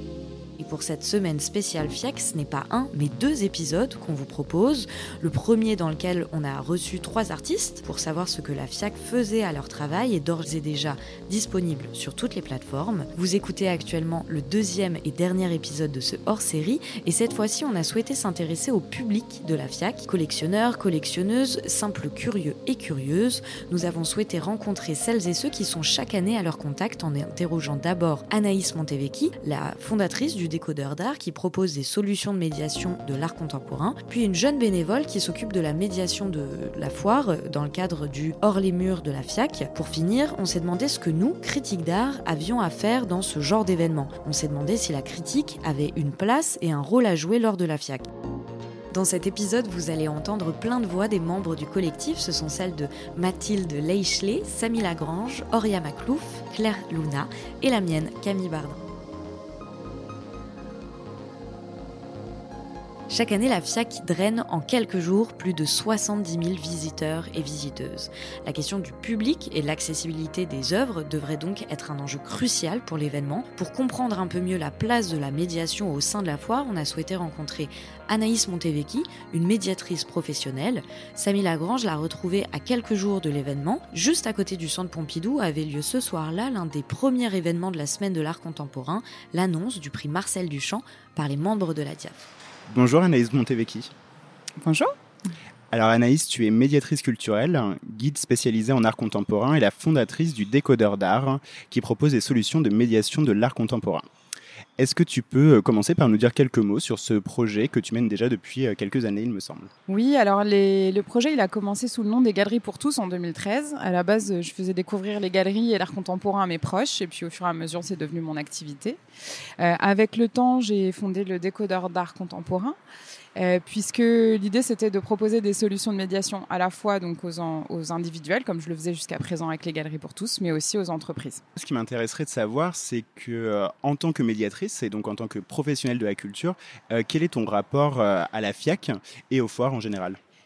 Et pour cette semaine spéciale FIAC, ce n'est pas un, mais deux épisodes qu'on vous propose. Le premier dans lequel on a reçu trois artistes pour savoir ce que la FIAC faisait à leur travail est d'ores et déjà disponible sur toutes les plateformes. Vous écoutez actuellement le deuxième et dernier épisode de ce hors-série et cette fois-ci on a souhaité s'intéresser au public de la FIAC, collectionneurs, collectionneuses, simples curieux et curieuses. Nous avons souhaité rencontrer celles et ceux qui sont chaque année à leur contact en interrogeant d'abord Anaïs Montevecchi, la fondatrice du décodeur d'art qui propose des solutions de médiation de l'art contemporain, puis une jeune bénévole qui s'occupe de la médiation de la foire dans le cadre du Hors les murs de la FIAC. Pour finir, on s'est demandé ce que nous, critiques d'art, avions à faire dans ce genre d'événement. On s'est demandé si la critique avait une place et un rôle à jouer lors de la FIAC. Dans cet épisode, vous allez entendre plein de voix des membres du collectif. Ce sont celles de Mathilde Leichelet, Samy Lagrange, Auria Maclouf, Claire Luna et la mienne, Camille Bardin. Chaque année, la FIAC draine en quelques jours plus de 70 000 visiteurs et visiteuses. La question du public et de l'accessibilité des œuvres devrait donc être un enjeu crucial pour l'événement. Pour comprendre un peu mieux la place de la médiation au sein de la foire, on a souhaité rencontrer Anaïs Montevecchi, une médiatrice professionnelle. Samy Lagrange l'a retrouvée à quelques jours de l'événement. Juste à côté du centre Pompidou avait lieu ce soir-là l'un des premiers événements de la semaine de l'art contemporain, l'annonce du prix Marcel Duchamp par les membres de la DIAF. Bonjour Anaïs Montevecchi. Bonjour. Alors Anaïs, tu es médiatrice culturelle, guide spécialisée en art contemporain et la fondatrice du Décodeur d'art qui propose des solutions de médiation de l'art contemporain. Est-ce que tu peux euh, commencer par nous dire quelques mots sur ce projet que tu mènes déjà depuis euh, quelques années, il me semble? Oui, alors le projet, il a commencé sous le nom des Galeries pour tous en 2013. À la base, je faisais découvrir les galeries et l'art contemporain à mes proches, et puis au fur et à mesure, c'est devenu mon activité. Euh, avec le temps, j'ai fondé le décodeur d'art contemporain. Euh, puisque l'idée c'était de proposer des solutions de médiation à la fois donc aux, individuels, comme je le faisais jusqu'à présent avec les galeries pour tous, mais aussi aux entreprises. Ce qui m'intéresserait de savoir, c'est que euh, en tant que médiatrice et donc en tant que professionnelle de la culture, euh, quel est ton rapport à la FIAC et aux foires en général?